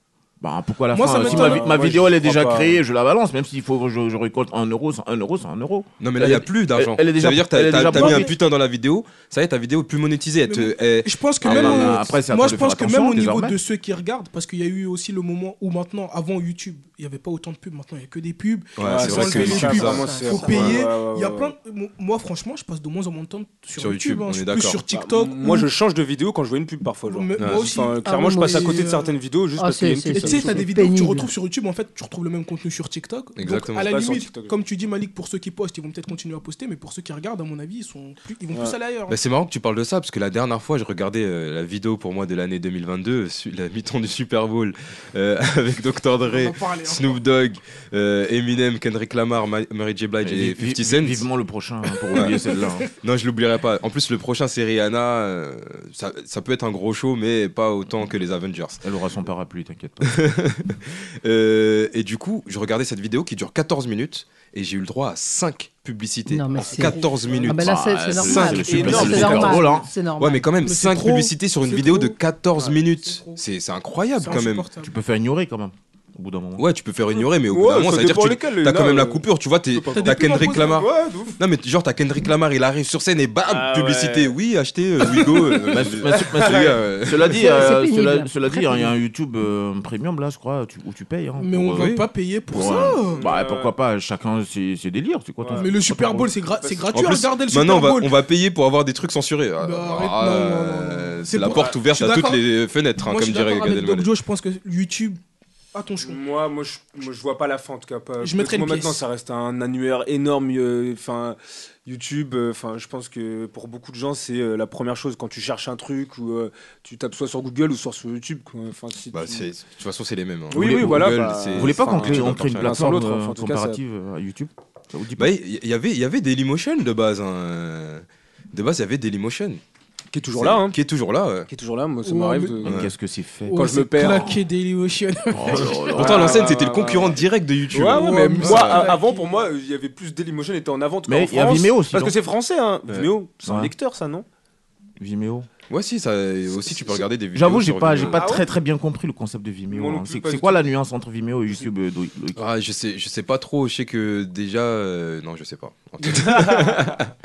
Bah, pourquoi la Moi, fin ça euh, Si ma, m'étonne. vi- ma Moi, vidéo, je elle est crois déjà pas. créée, je la balance, même s'il faut que je, je récolte un euro, c'est un euro, c'est un euro. non mais là il Elle y a est- plus d'argent elle est déjà- ça veut dire elle t'as est t'as- déjà t'as mis un produite. putain dans la vidéo ça y est ta vidéo est plus monétisée elle te- elle- Je pense que Ah, même, non, mais euh, après, c'est à moi toi je de pense que faire même au attention, niveau désormais. de ceux qui regardent, parce qu'il y a eu aussi le moment où maintenant, avant YouTube, il n'y avait pas autant de pubs, maintenant il n'y a que des pubs. Ouais, Ouais, c'est sans vrai le que YouTube, YouTube, ça- vraiment, c'est- faut ouais, payer. ouais, ouais, Il y a ouais. plein. de- Moi franchement, je passe de moins en moins de temps sur, Sur YouTube, YouTube, hein, on je est suis plus d'accord. sur TikTok. Bah, moi, ou- je change de vidéo quand je vois une pub parfois. Genre. Mais Ouais. Moi aussi. Enfin, Ah, clairement, moi je passe à aussi, côté de euh, certaines vidéos juste Ah, parce qu'il y a une c'est- pub. Et Ça, tu sais, je t'as trouve des vidéos que tu pénible. retrouves sur YouTube, en fait, tu retrouves le même contenu sur TikTok. Donc, Exactement. à la Pas sur limite, TikTok. comme tu dis, Malik, pour ceux qui postent, ils vont peut-être continuer à poster, mais pour ceux qui regardent, à mon avis, ils, sont plus- ils vont Ouais. plus aller ailleurs. hein. Bah, c'est marrant que tu parles de ça parce que la dernière fois, je regardais euh, la vidéo pour moi de l'année 2022, su- la mi-temps du Super Bowl euh, avec Dr. On Dre. va hein. parler, Snoop Dogg, euh, Eminem, Kendrick Lamar, Ma- Mary J. Blige et Vi- vi- 50 Cent. Vivement le prochain hein, pour Ouais. oublier celle-là. hein. Non, je l'oublierai pas. En plus, le prochain, c'est Rihanna. euh, ça, ça peut être un gros show, mais pas autant que les Avengers. Elle aura son parapluie, t'inquiète pas. Euh, et du coup, je regardais cette vidéo qui dure 14 minutes et j'ai eu le droit à 5 publicités Non, mais en c'est- 14 minutes. Ah bah là, c'est Ah, c'est c'est- normal. c'est le C'est super- c'est le super drôle, hein. normal. C'est normal. ouais, mais quand même, Mais c'est 5 trop. publicités sur une C'est vidéo de trop. 14 Ouais, c'est minutes. trop. C'est c'est incroyable quand même. tu peux faire ignorer quand même, au bout d'un moment. Ouais, tu peux faire ignorer, mais au bout d'un moment, ça veut dire que tu t'as quand même la coupure. Tu vois, t'es- peux euh. pas- t'as T'as des pubs Kendrick imposées. Lamar. Ouais, de ouf. Non, mais genre, t'as Kendrick Lamar, il arrive sur scène et bam, Ah publicité. ouais. Oui, achetez euh, Wigo. euh, Bah, euh, bah, bah, les gars, euh, Cela dit, C'est- euh, c'est cela, pénible. cela dit, Très il y a un YouTube euh, Premium là, je crois, tu- où tu payes. hein, Mais pour, on euh, va pas payer pour pour, ça. euh, bah, Ouais. pourquoi pas Chacun ses, ses délires, c'est quoi ton- Ouais. Mais le Super Bowl, c'est gra- c'est gratuit. à regarder le Super maintenant, on va, Bowl. Bah, on va payer pour avoir des trucs censurés. Ah, arrête, ah, non, non, non, non. euh, C'est C'est la pour- porte ouverte je suis à toutes d'accord. les fenêtres, hein, Moi, je suis comme d'accord dirait Gad avec Doc Elmaleh. Joe, je pense que YouTube, attention. Moi, moi je, moi, je vois pas la fin, en tout cas. Pas, Je mettrais moi, une maintenant, pièce. ça reste un annuaire énorme. euh, Enfin, YouTube, euh, enfin, je pense que pour beaucoup de gens, c'est euh, la première chose quand tu cherches un truc ou euh, tu tapes soit sur Google ou soit sur YouTube. quoi. Enfin, si Bah, tu- c'est- de toute façon, c'est les mêmes. hein. Oui, oui, Google, voilà, Google, bah, c'est- Vous voulez pas Enfin, qu'on crée, tu on vas crée une faire l'un sans plateforme l'autre, enfin, euh, en tout cas, ça- comparative à YouTube Ça vous dit pas Bah, il y, y avait, il y avait Dailymotion de base. hein. De base, il y avait Dailymotion. Qui est toujours C'est- là, hein. Qui est toujours là. euh. ouais. Qui est toujours là, moi, ça Ouais, m'arrive mais- de. Mais Ouais. Qu'est-ce que c'est fait Oh Quand je me perds. Oh, Claquer Dailymotion. Pourtant, l'ancienne, c'était le ouais, concurrent ouais. direct de Ouais, YouTube. ouais, Ouais, mais mais moi, euh, ça- a- avant, pour moi, il y avait plus Dailymotion était en avant. en tout cas, Mais en il y a France. Vimeo aussi, Parce que non c'est français, hein. Ouais. Vimeo, c'est un Ouais. lecteur, ça, non Vimeo Ouais, si, ça, aussi, tu peux regarder des vidéos. J'avoue, j'ai sur pas, j'ai Vimeo. pas Ah ouais très très bien compris le concept de Vimeo. Moi non hein. plus, C'est pas c'est du quoi la nuance entre Vimeo et YouTube euh, Loïc- Loïc Ah, je sais, je sais pas trop. Je sais que déjà. euh, non, je sais pas. En tout cas,